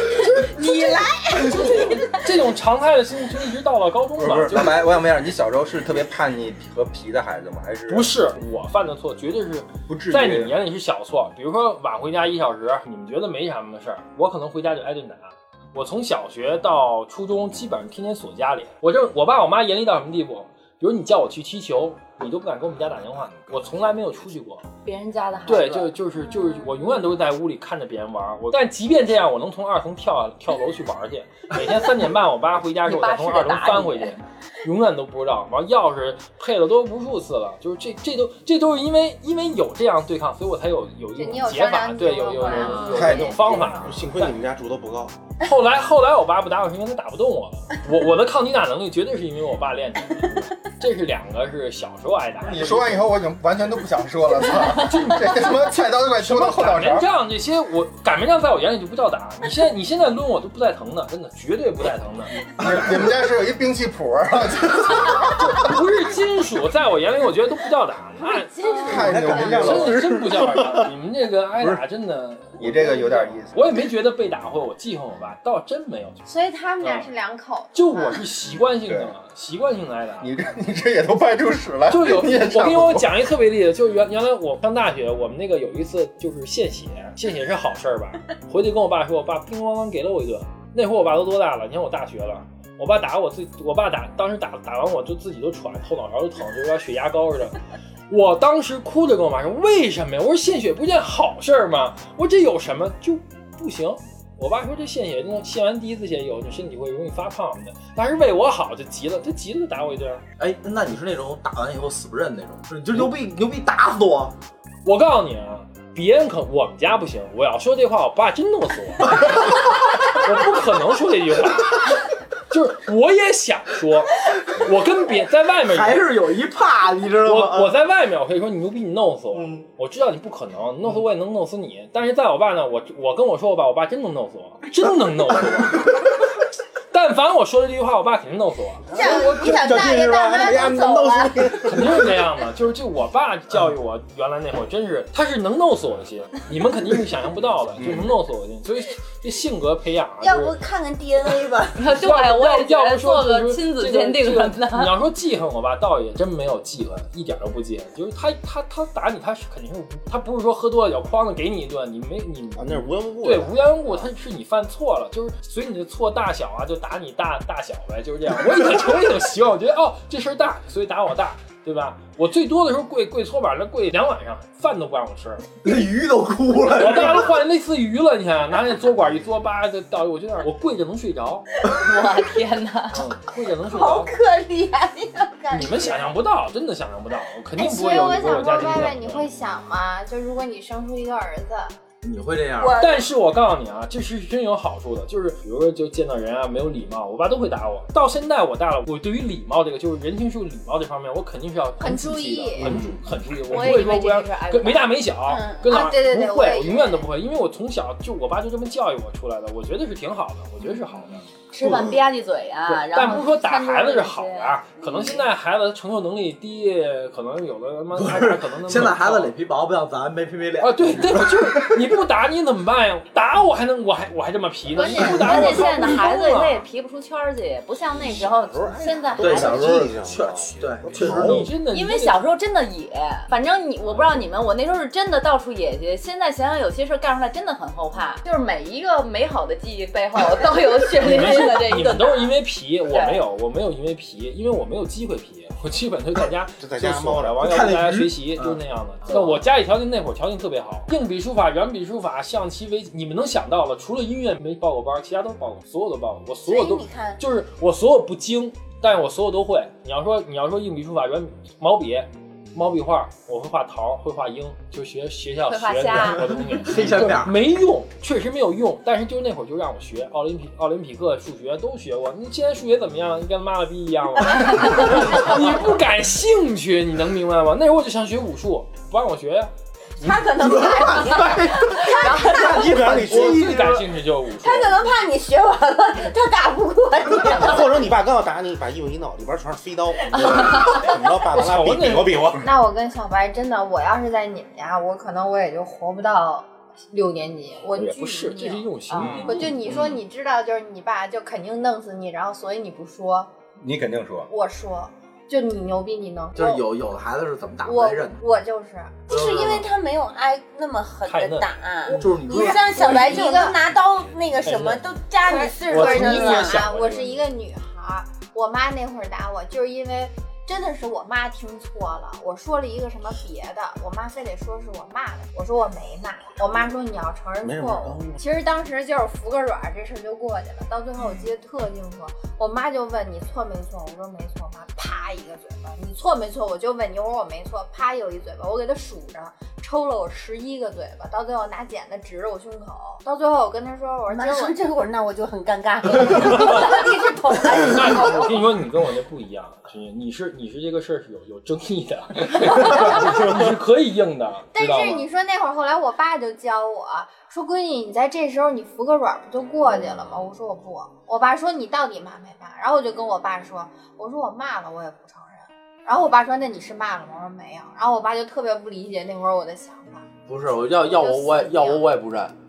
你来 这种常态的心理就一直到了高中不是吧不，是，就老白，我想问一下，你小时候是特别叛逆和皮的孩子吗？还是不是我犯的错，绝对是不至于？在你眼里是小错，比如说晚回家一小时，你们觉得没什么事儿，我可能回家就挨顿打。我从小学到初中，基本上天天锁家里。我这我爸我妈严厉到什么地步？比如你叫我去踢球，你都不敢给我们家打电话，我从来没有出去过。别人家的孩子，对，就就是就是，我永远都是在屋里看着别人玩儿。我但即便这样，我能从二层跳跳楼去玩儿去。每天三点半，我爸回家之后，你我爸再是从二在层打翻你回去，永远都不知道。完钥匙配了都无数次了，就是这这都这都是因为因为有这样对抗，所以我才有有一对种你有解商法，量对，之有后有吧有有太一种懂方事法。幸亏你们家住都不高，后来后来我爸不打我是因为他打不动我了，我我的抗击打能力绝对是因为我爸练的，这是两个是小时说挨打。你说完以后，我已经完全都不想说了，操！这他妈菜刀都快什戳么到后脑擀面勺。杖这些，我擀面杖在我眼里就不叫打。你现在你现在抡我都不带疼的，真的绝对不带疼的。你你们家是有一兵器谱啊，不是金属，在我眼里我觉得都不叫打。那太牛逼真了！的真不叫打。你们这个挨打真的，你这个有点意思我也没觉得被打或者我记恨我爸，倒真没有。所以他们俩是两口子就嘛我是习惯性的嘛，习惯性的挨打。你这你这也都掰出屎来，就有，你也我差不跟我多。讲一个特别例子，就是原原来我上大学，我们那个有一次就是献血，献血是好 事儿吧？回去跟我爸说，我爸乒咣啷给了我一顿。那会儿我爸都多大了？你看我大学了，我爸打我自己，我爸打当时打打完我就自己都喘，后脑勺都疼，就跟血压高似的。我当时哭着跟我妈说，为什么呀？我说献血不是件好事儿吗？我说这有什么就不行？我爸说这献血，那献完第一次血以后，你身体会容易发胖的。当时为我好就急了，他急了就打我一顿。哎，那你是那种打完以后死不认那种，是你就牛逼牛逼打死我，我告诉你啊，别人可我们家不行，我要说这话，我爸真弄死 我，我不可能说这句话。就是我也想说，我跟别在外 面，还是有一怕，你知道吗？我我在外面，我可以说你牛逼，你弄死我。嗯我知道你不可能弄死我，也能弄死你。但是在我爸那，我我跟我说我爸，我爸真能弄 死我，真能弄死我。但凡我说了这句话，我爸肯定弄死我。你想你想大爷大妈都走了，肯定是这样的，就是就我爸教育我，原来那会儿真是，他是能弄死我的心，你们肯定是想象不到的，就能弄死我的心，所以这性格培养啊，要不就是看看 DNA 吧？ 对，要不我也觉要得不说做就是个亲子这鉴定这 什个么的。你要说记恨我吧，倒也真没有记恨，一点都不记恨，就是他他他打你，他是肯定是他不是说喝多了脚哐的给你一顿，你没你啊，那是无缘无故对的。无缘无故，他是你犯错了，就是随你的错大小啊，就打你大大小呗，就是这样。我也我也有习惯，我觉得哦这事儿大，所以打我大，对吧？我最多的时候跪跪搓板，那跪两晚上，饭都不让我吃。那鱼都哭了。我大了换那次鱼了，你看拿那嘬管一嘬，叭就到，我就那儿我跪着能睡着，我天哪！嗯，跪着能睡着。好可怜呀，感你觉。们想象不到，真的想象不到，我肯定哎，不所会以有我有想说，我家庭歪教歪，育你会想吗？就如果你生出一个儿子，你会这样？我但是我告诉你啊，这是真有好处的，就是比如说就见到人啊没有礼貌，我爸都会打我。到现在我大了，我对于礼貌这个就是人情世故礼貌这方面，我肯定是要很仔细注意的，很注很注意，我不也会以为说这我要就是挨跟打没大没小嗯，跟哪啊对对对不我也以会，我为永远都不会，因为我从小就我爸就这么教育我出来的，我觉得是挺好的，我觉得是好的。吃饭吧唧嘴啊，对，然但后不是说打参加孩子是这好些的，啊，可能现在孩子承受能力低，可能有的他妈挨打可能能现在孩子靠脸皮薄，不像咱没皮没脸。 啊，对对，就是你不打你怎么办呀？打我还能，我还我还这么皮呢？关你键不啊打关我键现在的孩子我他也皮不出圈儿去，不像那时候，现在对，孩子小时候记性确好哦对 我确实操你都真的，因为小时候真的野，反正你我不知道你们，我那时候是真的到处野去。现在想想有些事儿干出来真的很后怕，就是每一个美好的记忆背 后都有血你淋们淋的这是一你顿们打都。是因为皮，我没有，我没有因为皮，因为我没有机会皮，我基本就在家就在家就猫着，着完要看跟那大家鱼学习，嗯就是那样的。但我家里条件那会儿条件特别好，硬笔书法、软笔书法、象棋、围棋，你们能想到的，除了音乐没报过班，其他都报过，所有都报过，我所所有以都你看，就是我所有不精，但是我所有都会。你要说你要说硬笔书法、软笔毛笔、毛笔画，我会画桃，会画樱，就学学校会学画的虾好东 西。黑线面儿。没用，确实没有用。但是就是那会儿就让我学奥林匹奥林匹克数学都学过。你现在数学怎么样？你跟妈了逼一样吗？ 你不感兴趣，你能明白吗？那会儿我就想学武术，不让我学呀。他可能怕你，一秒你我最感兴趣就是武术。他可能怕你学完了，他打不过你。或者你爸刚要打你，把衣服一弄，里边全是飞刀。你知道吗怎么着，爸爸拉比比我比我。那我跟小白真的，我要是在你们家，我可能我也就活不到六年级。我也巨不是，这是一拧种行啊为。！我就你说你知道，就是你爸就肯定弄死你，然后所以你不说，你肯定说，我说，就你牛逼，你能就是有有的孩子是怎么打不我来认的，我就是就是因为他没有挨那么狠的打，就是 你你说像小白就能拿刀那个什么都扎你四十哎我分从一钟个了。小啊，我是一个女孩儿，我妈那会儿打我，就是因为真的是我妈听错了，我说了一个什么别的，我妈非得说是我骂的，我说我没骂，我妈说你要承认没什么错误没什。其实当时就是服个软儿，这事儿就过去了。到最后我记得特清楚，我妈就问你错没错，我说没错，妈啪一个嘴巴，你错没错，我就问你，我说我没错，啪又一嘴巴，我给她数着，抽了我十一个嘴巴，到最后拿剪子指着我胸口，到最后我跟他说，我说今妈儿我说这会儿，那我就很尴 尬了。到底是捅还是那捅？我跟你说，你跟我那不一样，是你是你是这个事儿是有有争议的， 你是可以硬的，但知道是吗你？说那会儿，后来我爸就教我说：“闺女，你在这时候你服个软不就过去了吗？”我说我不，我爸说你到底骂没骂？然后我就跟我爸说：“我说我骂了，我也不承认。”然后我爸说：“那你是骂了吗？”我说没有。然后我爸就特别不理解那会儿我的想法。不是，我要要我我也要我我也不认，